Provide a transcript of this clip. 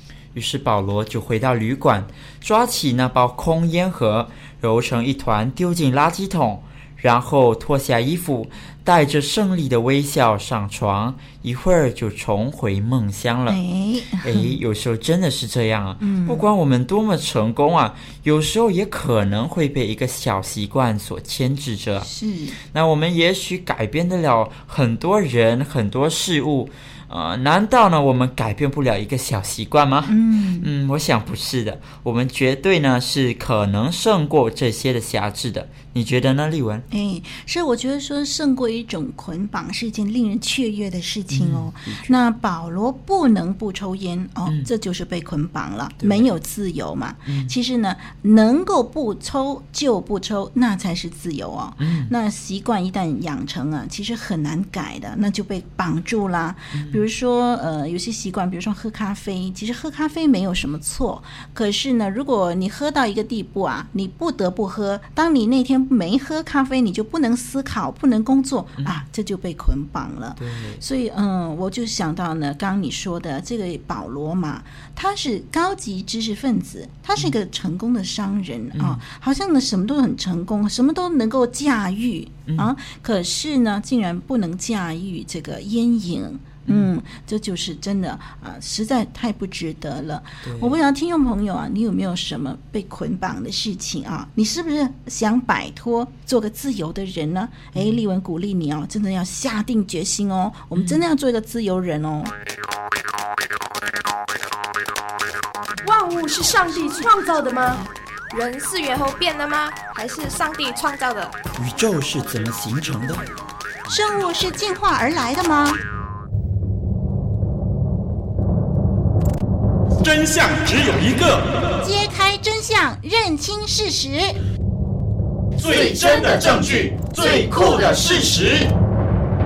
于是保罗就回到旅馆，抓起那包空烟盒，揉成一团丢进垃圾桶，然后脱下衣服，带着胜利的微笑上床，一会儿就重回梦乡了。哎，诶，有时候真的是这样啊。不管我们多么成功啊，有时候也可能会被一个小习惯所牵制着啊。是，那我们也许改变得了很多人、很多事物，呃，难道呢我们改变不了一个小习惯吗？嗯嗯，我想不是的，我们绝对呢是可能胜过这些的瑕疵的。你觉得呢，丽文？哎，是我觉得说胜过一种捆绑是一件令人雀跃的事情哦。那保罗不能不抽烟哦，这就是被捆绑了，没有自由嘛。其实呢，能够不抽就不抽，那才是自由哦。那习惯一旦养成啊，其实很难改的，那就被绑住啦。比如说呃，有些习惯，比如说喝咖啡，其实喝咖啡没有什么错，可是呢，如果你喝到一个地步啊，你不得不喝，当你那天没喝咖啡，你就不能思考，不能工作啊，这就被捆绑了。对，所以，嗯，我就想到呢，刚刚你说的这个保罗嘛，他是高级知识分子，他是一个成功的商人啊、好像呢什么都很成功，什么都能够驾驭啊，可是呢，竟然不能驾驭这个烟瘾。嗯，这就是真的啊，实在太不值得了。我不知道听众朋友啊，你有没有什么被捆绑的事情啊？你是不是想摆脱，做个自由的人呢？哎，丽文鼓励你哦，真的要下定决心哦，我们真的要做一个自由人哦。万物是上帝创造的吗？人是猿猴变的吗？还是上帝创造的？宇宙是怎么形成的？生物是进化而来的吗？真相只有一个，揭开真相，认清事实。最真的证据，最酷的事实。